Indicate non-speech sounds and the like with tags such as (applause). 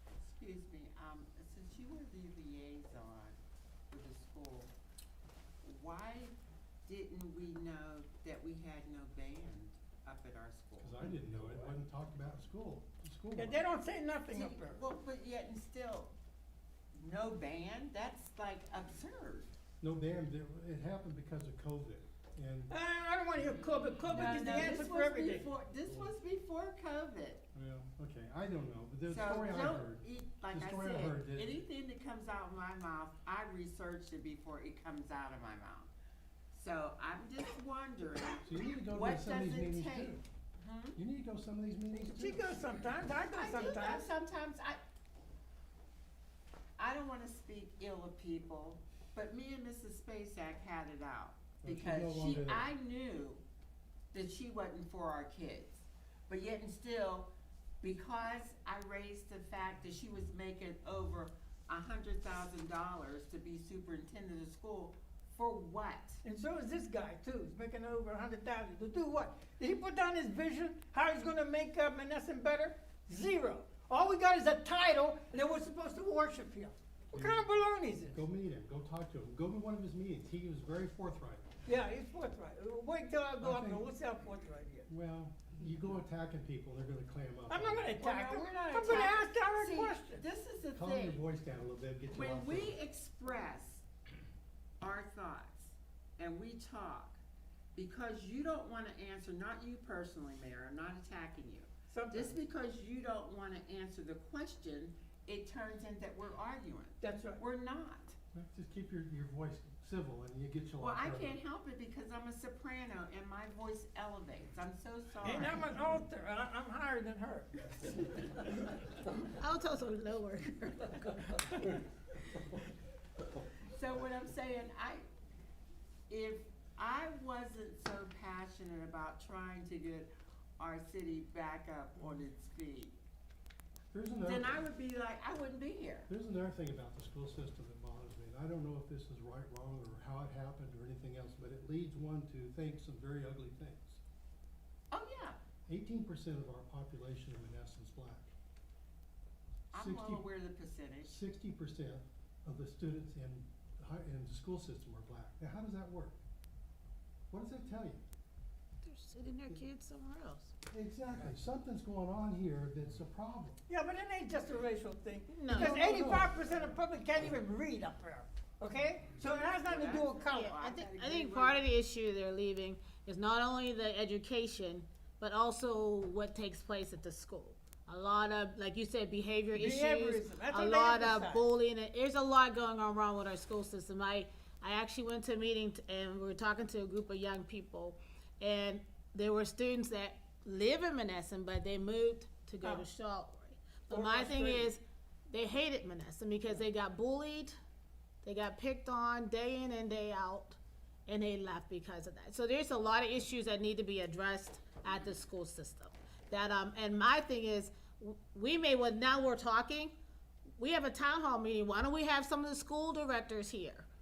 Excuse me, um, since you were the liaison with the school, why didn't we know that we had no band up at our school? Cause I didn't know it, it wasn't talked about in school, in school. They- They don't say nothing up See, there. Well, but yet and still, no band, that's like absurd. No, damn, there- it happened because of COVID and, I, I don't wanna hear COVID. COVID No, is the no, this answer for was everything. before- This was before COVID. well, okay, I don't know, but the So story I don't heard. eat- Like The I story I heard said, did- anything that comes out of my mouth, I researched it before it comes out of my mouth. So I'm just wondering, So you need to go What to some of these does it meetings take? too. hmm? You need to go to some of these meetings too. She goes sometimes, I go I do go sometimes. sometimes. I, I don't wanna speak ill of people, but me and Mrs. Spacek had it out. Well, she's Because no she, longer there. I knew that she wasn't for our kids. But yet and still, because I raised the fact that she was making over a hundred thousand dollars to be superintendent of school, for what? And so is this guy too. He's making over a hundred thousand. To do what? Did he put down his vision? How he's gonna make uh, Menneson better? Zero. All we got is a title and then we're supposed to worship him. What kind of baloney is Go this? meet him, go talk to him, go to one of his meetings, he was very forthright. Yeah, he's forthright. Uh, Wait till I go up there. Okay. We'll see how forthright he is. Well, you go attacking people, they're gonna clam up. I'm not gonna attack Well, him. no, we're not I'm gonna ask attacking- direct See, questions. This is the thing. Calm your voice down a little bit, get you When off. we express our thoughts and we talk, because you don't wanna answer, not you personally, Mayor, I'm not attacking you. Sometimes. Just because you don't wanna answer the question, it turns in that we're arguing. That's right. We're not. the- Just keep your, your voice civil and you get you off. Well, I your- can't help it because I'm a soprano and my voice elevates. I'm so sorry. And I'm an author. I, I'm higher than her. (laughs) Altos are lower. So what I'm saying, I, if I wasn't so passionate about trying to get our city back up on its feet, There's then I another, would be like, I wouldn't be here. there's another thing about the school system that bothers me, and I don't know if this is right, wrong, or how it happened or anything else, but it leads one to think some very ugly things. Oh, yeah, Eighteen percent of our population in Menneson's black. I'm well aware of the percentage. Sixty percent of the students in, hi- in the school system are black. Now, how does that work? What does that tell you? They're sending their kids somewhere else. Exactly, something's going on here that's a problem. Yeah, but it ain't just a racial thing. No. Because No, no, no. eighty-five percent of public can't even read up there, okay? So it has nothing to do with color. I think, gotta agree I think with part of the issue they're leaving is not only the education, but also what takes place at the school. A lot of, like you said, behavior issues, Behaviorism, that's a what they lot emphasize. of bullying, and there's a lot going on wrong with our school system. I, I actually went to a meeting t- and we were talking to a group of young people, and there were students that live in Menneson, but they moved to go Oh. to Charlotte. Or But my West thing Virginia. is, they hated Menneson because they got bullied, they got picked on day in and day out, and they left because of that. So there's a lot of issues that need to be addressed at the school system. That um, and my thing is, w- we may well now we're talking. We have a town hall meeting. Why don't we have some of the school directors here?